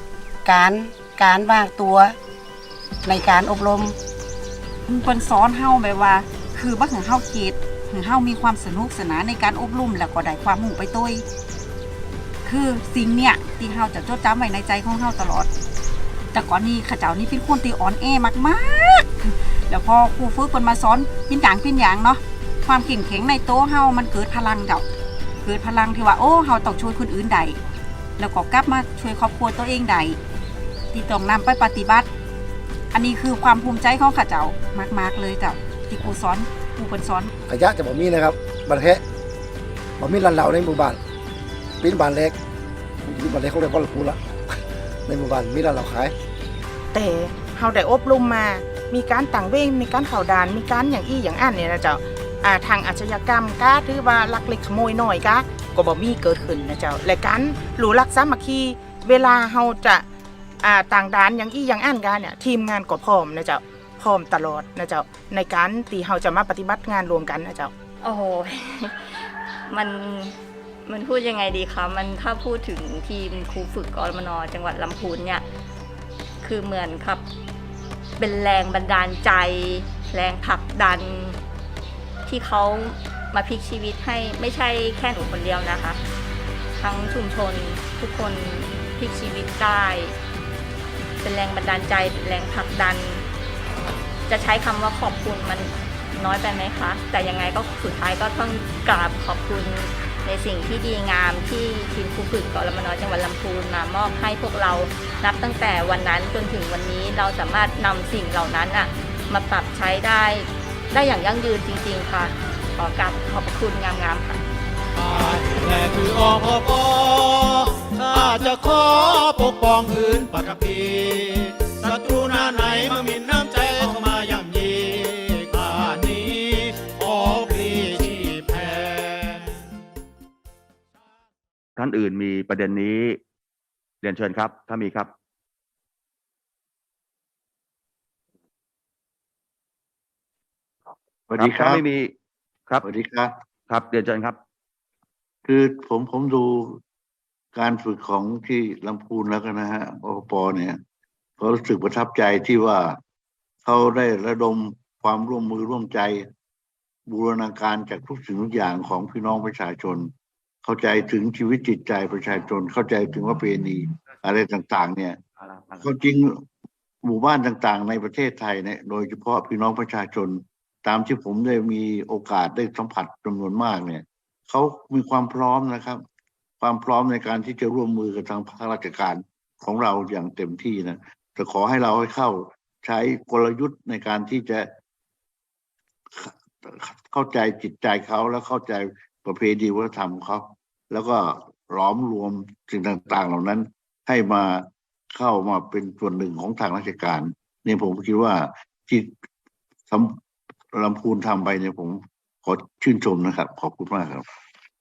การการวางตัวในการอบรมเพิ่นสอนเฮาแบบว่า คือบ่ถึงเฮาคิดถึงเฮามีความสนุกสนานในการอบรมแล้วก็ได้ความรู้ไปตัวคือสิ่งเนี้ยที่เฮาจะจดจำไว้ในใจของเฮาตลอด แต่ก่อนนี้ข้าเจ้านี่เป็นคนที่อ่อนแอมากๆ แล้วพอครูฝึกเพิ่นมาสอนปิ้นอย่างปิ้นอย่างเนาะความเข้มแข็งในโตวเฮามันเกิดพลังเจ้าเกิดพลังที่ว่าโอ้เฮาต้องช่วยคนอื่นได้แล้วก็กลับมาช่วยครอบครัวตัวเองได้ที่ต้องนำไปปฏิบัติ อันนี้คือความภูมิใจของข้าเจ้ามาก ๆเลยเจ้าที่ครูสอนครูเพิ่นสอนขยะจะบ่มีนะครับบันแคะบ่มีร้านเหล้าในหมู่บ้านเป็นบ้านเล็กอยู่บ้านเล็กเขาเรียกว่าลูละในหมู่บ้านมีร้านเหล้าขาย แต่เฮาได้อบรมมา มีการต่างเว้งมีการเข่าดาน มีการอย่างอี้อย่างอันเนี่ยนะเจ้าอ่าทางอาชญากรรมก้าถือว่าลักเล็กขโมยน้อยก้าก็บ่มีเกิดขึ้นนะเจ้าและการหลูรักสามัคคีเวลาเฮาจะอ่าต่างดานอย่างอี้อย่างอันกันเนี่ยทีมงานก็พร้อมนะเจ้าพร้อมตลอดนะเจ้าในการที่เฮาจะมาปฏิบัติงานรวมกันนะเจ้าโอ้โหมันมันพูดยังไงดีคะ มันถ้าพูดถึงทีมครูฝึกกรมนจังหวัดลำพูนเนี่ย คือเหมือนครับ เป็นแรงบันดาลใจ แรงผลักดัน ที่เขามาพลิกชีวิตให้ไม่ใช่แค่หนูคนเดียวนะคะ ทั้งชุมชนทุกคนพลิกชีวิตได้ เป็นแรงบันดาลใจเป็นแรงผลักดัน จะใช้คำว่าขอบคุณมันน้อยไปไหมคะ แต่ยังไงก็สุดท้ายก็ต้องกราบขอบคุณ ในสิ่งที่ดีงามที่ทีมครูฝึกกรมนจังหวัดลำพูนมามอบให้พวกเรานับตั้งแต่วันนั้นจนถึงวันนี้เราสามารถนำสิ่งเหล่านั้นอะมาปรับใช้ได้ ได้อย่างยั่งยืนจริง ๆ ค่ะ ขอกราบขอบพระคุณงามๆค่ะและคืออพปข้าจะขอปกป้องพื้นปฐพีศัตรูหน้าไหนมามินน้ำานอื่นมีประเด็นนี้ เรียนเชิญครับ ถ้ามีครับสวัสดีครับถ้าไม่มีครับสวัสดีครับ ครับเรียนเชิญครับ คือผมผมดูการฝึกของที่ลำพูนแล้วกันนะฮะอปเนี่ยก็รู้สึกประทับใจที่ว่าเขาได้ระดมความร่วมมือร่วมใจ บูรณาการจากทุกสิ่งทุกอย่างของพี่น้องประชาชน เข้าใจถึงชีวิตจิตใจประชาชน เข้าใจถึงว่าเพณีอะไรต่างๆ เนี่ยเขาจริงหมู่บ้านต่างๆ ในประเทศไทยเนี่ยโดยเฉพาะพี่น้องประชาชน ตามที่ผมได้มีโอกาสได้สัมผัสจำนวนมากเนี่ยเขามีความพร้อมนะครับ ความพร้อมในการที่จะร่วมมือกับทางภาคราชการของเราอย่างเต็มที่นะแต่ขอให้เราให้เข้าใช้กลยุทธ์ในการที่จะเข้าใจจิตใจเขาแล้วเข้าใจประเพณีวัฒนธรรมของเขา แล้วก็ล้อมรวมสิ่งต่างๆ เหล่านั้น ให้มาเข้ามาเป็นส่วนหนึ่งของทางราชการเนี่ยผมคิดว่าที่ทำลำพูนทำไปเนี่ยผมขอชื่นชมนะครับ ขอบคุณมากครับ